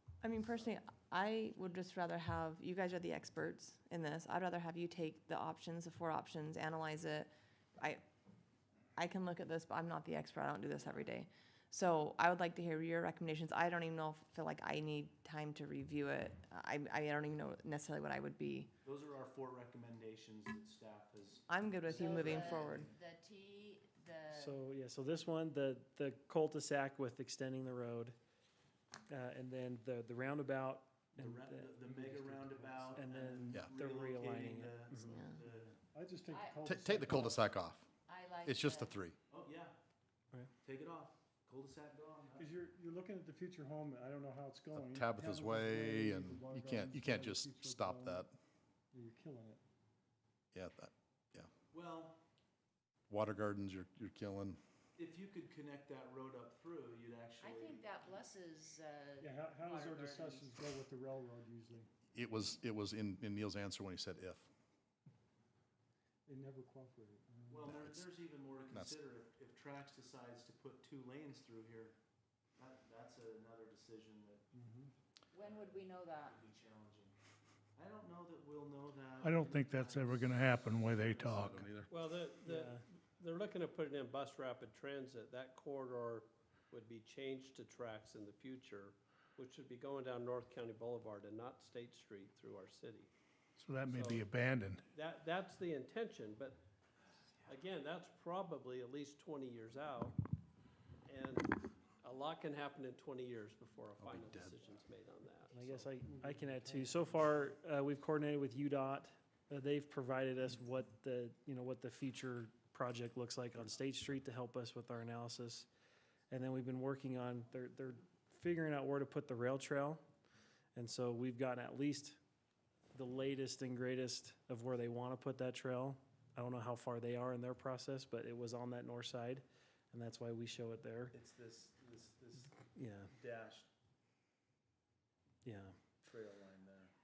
I mean, personally, I would just rather have, you guys are the experts in this. I'd rather have you take the options, the four options, analyze it. I, I can look at this, but I'm not the expert. I don't do this every day. So I would like to hear your recommendations. I don't even know, if feel like I need time to review it. I, I don't even know necessarily what I would be. Those are our four recommendations that staff has. I'm good with you So moving the- forward. The T, the, So, yeah, so this one, the, the cul-de-sac with extending the road, uh, and then the, the roundabout. The, and ra- the- the the mega roundabout And and then then relocating the the. realigning it. Mm-hmm. Mhm. the- I just take I- the Ta cul-de-sac. take the cul-de-sac off. I like. It's just the three. Oh, yeah. Right. Take it off. Cul-de-sac gone. Because you're, you're looking at the future home, and I don't know how it's going. Tabitha's Way, and the you can't, you can't Watergrounds, just the future stop home. that. You're killing it. Yeah, that, Well, water gardens, you're, you're killing. if you could connect that road up through, you'd I actually, think that blesses, Yeah, uh, how, how does our Water gardens. discussions go with the railroad usually? It was, it was in, in Neil's answer when he said if. They never cooperate. well, there, That's- there's even more to that's- consider if, if Trax decides to put two lanes through here. That, that's another decision that Mm-hmm. when would we know that? would be challenging. I don't know that we'll know that. I don't think that's ever gonna happen, the way they talk. Well, the, the, Yeah. they're looking to put it in bus rapid transit. That corridor would be changed to tracks in the future, which would be going down North County Boulevard and not State Street through our city. So that may be abandoned. That, that's the intention, but again, that's probably at least twenty years out. And a lot can happen in twenty years before a final decision's made on that. And I guess I, I can add too. So far, uh, we've coordinated with UDOT. Uh, they've provided us what the, you know, what the future project looks like on State Street to help us with our analysis. And then we've been working on, they're, they're figuring out where to put the rail trail. And so we've gotten at least the latest and greatest of where they want to put that trail. I don't know how far they are in their process, but it was on that north side, and that's why we show it there. It's this, this, this Yeah, dashed yeah. trail line there.